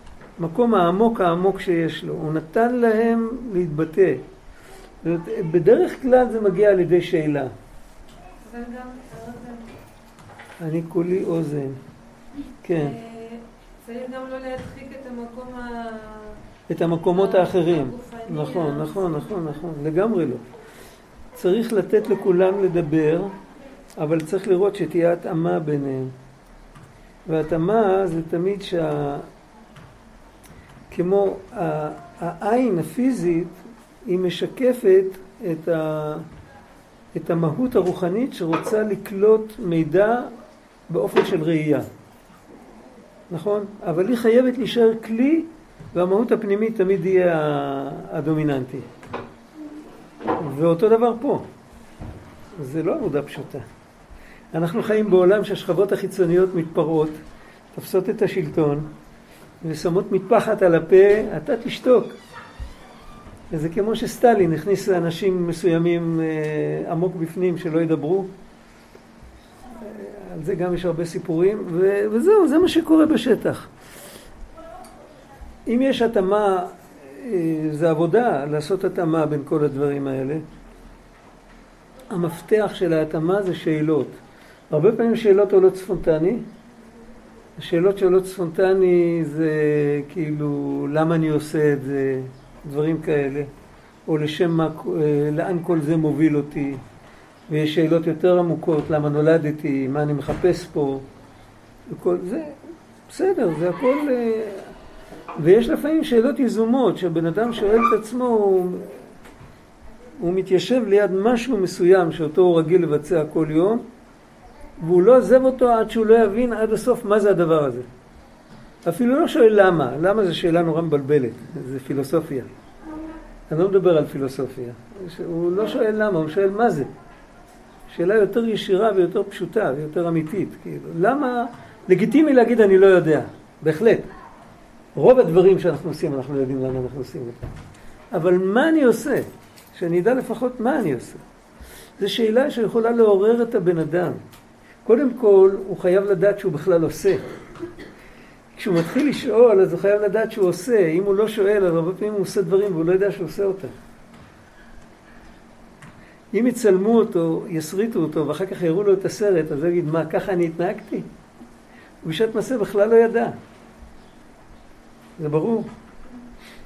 מקום העמוק העמוק שיש לו. הוא נתן להם להתבטא. בדרך כלל זה מגיע על ידי שאלה. אני כולי אוזן. כן. אה, צריך גם לא להדחיק את המקום ה... את המקומות האחרים. נכון, נכון, נכון, נכון. לגמרי לא. צריך לתת לכולם לדבר, אבל צריך לראות שתהיה התאמה ביניהם. והתאמה זה תמיד שה... כמו העין הפיזית, היא משקפת את, ה... את המהות הרוחנית שרוצה לקלוט מידע באופן של ראייה. נכון? אבל היא חייבת להישאר כלי והמהות הפנימית תמיד יהיה הדומיננטי. ואותו דבר פה. זה לא עבודה פשוטה. אנחנו חיים בעולם שהשכבות החיצוניות מתפרעות, תופסות את השלטון ושמות מטפחת על הפה, אתה תשתוק. וזה כמו שסטלין הכניס אנשים מסוימים אה, עמוק בפנים שלא ידברו. על זה גם יש הרבה סיפורים, וזהו, זה מה שקורה בשטח. אם יש התאמה, אה, זה עבודה לעשות התאמה בין כל הדברים האלה. המפתח של ההתאמה זה שאלות. הרבה פעמים שאלות עולות ספונטני. השאלות שעולות ספונטני זה כאילו למה אני עושה את זה, דברים כאלה, או לשם מה, אה, לאן כל זה מוביל אותי. ויש שאלות יותר עמוקות, למה נולדתי, מה אני מחפש פה, וכל זה, בסדר, זה הכל... ויש לפעמים שאלות יזומות, שהבן אדם שואל את עצמו, הוא, הוא מתיישב ליד משהו מסוים שאותו הוא רגיל לבצע כל יום, והוא לא עוזב אותו עד שהוא לא יבין עד הסוף מה זה הדבר הזה. אפילו לא שואל למה, למה זו שאלה נורא מבלבלת, זה פילוסופיה. אני לא מדבר על פילוסופיה. הוא לא שואל למה, הוא שואל מה זה. שאלה יותר ישירה ויותר פשוטה ויותר אמיתית. כאילו, למה, לגיטימי להגיד אני לא יודע, בהחלט. רוב הדברים שאנחנו עושים, אנחנו לא יודעים למה אנחנו עושים אותם. אבל מה אני עושה? שאני אדע לפחות מה אני עושה. זו שאלה שיכולה לעורר את הבן אדם. קודם כל, הוא חייב לדעת שהוא בכלל עושה. כשהוא מתחיל לשאול, אז הוא חייב לדעת שהוא עושה. אם הוא לא שואל, אז הרבה פעמים הוא עושה דברים והוא לא יודע שהוא עושה אותם. אם יצלמו אותו, יסריטו אותו, ואחר כך יראו לו את הסרט, אז הוא יגיד, מה, ככה אני התנהגתי? בשעת מעשה בכלל לא ידע. זה ברור.